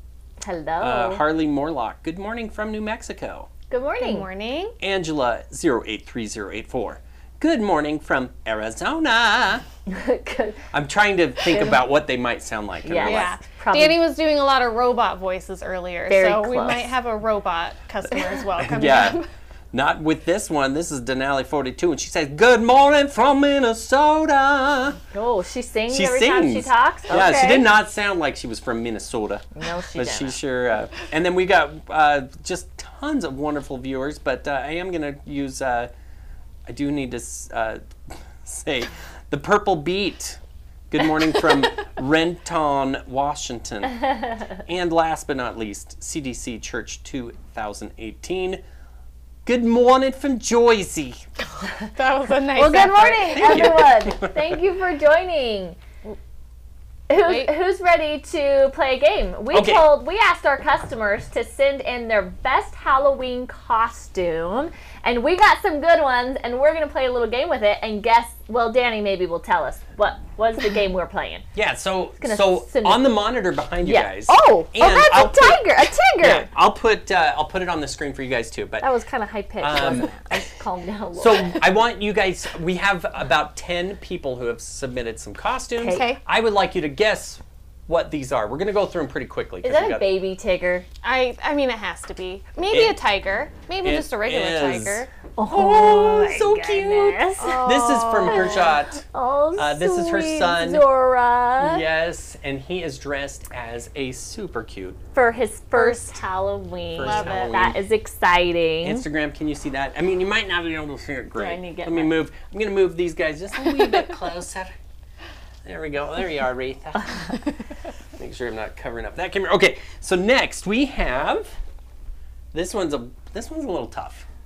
Hello. Uh, Harley Morlock, good morning from New Mexico. Good morning. Good morning. Angela 083084. Good morning from Arizona. Good- I'm trying to think about what they might sound like. in Yeah. real Yeah. life. probably- Danny was doing a lot of robot voices earlier, Very so we close. might have a robot customer as well coming Yeah. up. Not with this one. This is Denali 42, and she says, Good morning from Minnesota. Oh, she sings She every sings. time she talks? Yeah, she Okay. did not sound like she was from Minnesota. No, she but didn't. she sure. Uh, and then we got uh, just tons of wonderful viewers. But uh, I am gonna use. Uh, I do need to s- uh, say the purple beat. Good morning from Renton, Washington. And last but not least, CDC Church 2018. Good morning from Joyce. That was a nice. Well, good effort. morning, you. everyone. Thank you for joining. Who's, Wait. who's ready to play a game? We Okay. told, we asked our customers to send in their best Halloween costume, and we got some good ones, and we're gonna play a little game with it. And guess, well, Danny maybe will tell us what was the game we're playing. Yeah, so gonna so send on it. the monitor behind you guys. Oh, oh, And that's I'll a put- tiger, a tiger. Yeah, I'll put uh, I'll put it on the screen for you guys too. But That was kind of high pitched. Um, wasn't it? I calm down. A little. So I want you guys. We have about ten people who have submitted some costumes. Okay. Okay. I would like you to guess what these are. We're going to go through them pretty quickly. Is that a baby tigger? I I mean it has to be. Maybe It- a tiger. Maybe it just a regular is. tiger. Oh, my so cute. goodness. cute. This is from Hershot. Oh, Uh, this is her sweet son. Zora. Yes, and he is dressed as a super cute For his first Halloween. First Love Halloween. it. That is exciting. Instagram. Can you see that? I mean, you might not be able to see it great. I need to get Let me my- move. I'm going to move these guys just a wee bit closer. There we go. There you are, Aretha. Make sure I'm not covering up that camera. Okay, so next we have this one's a this one's a little tough.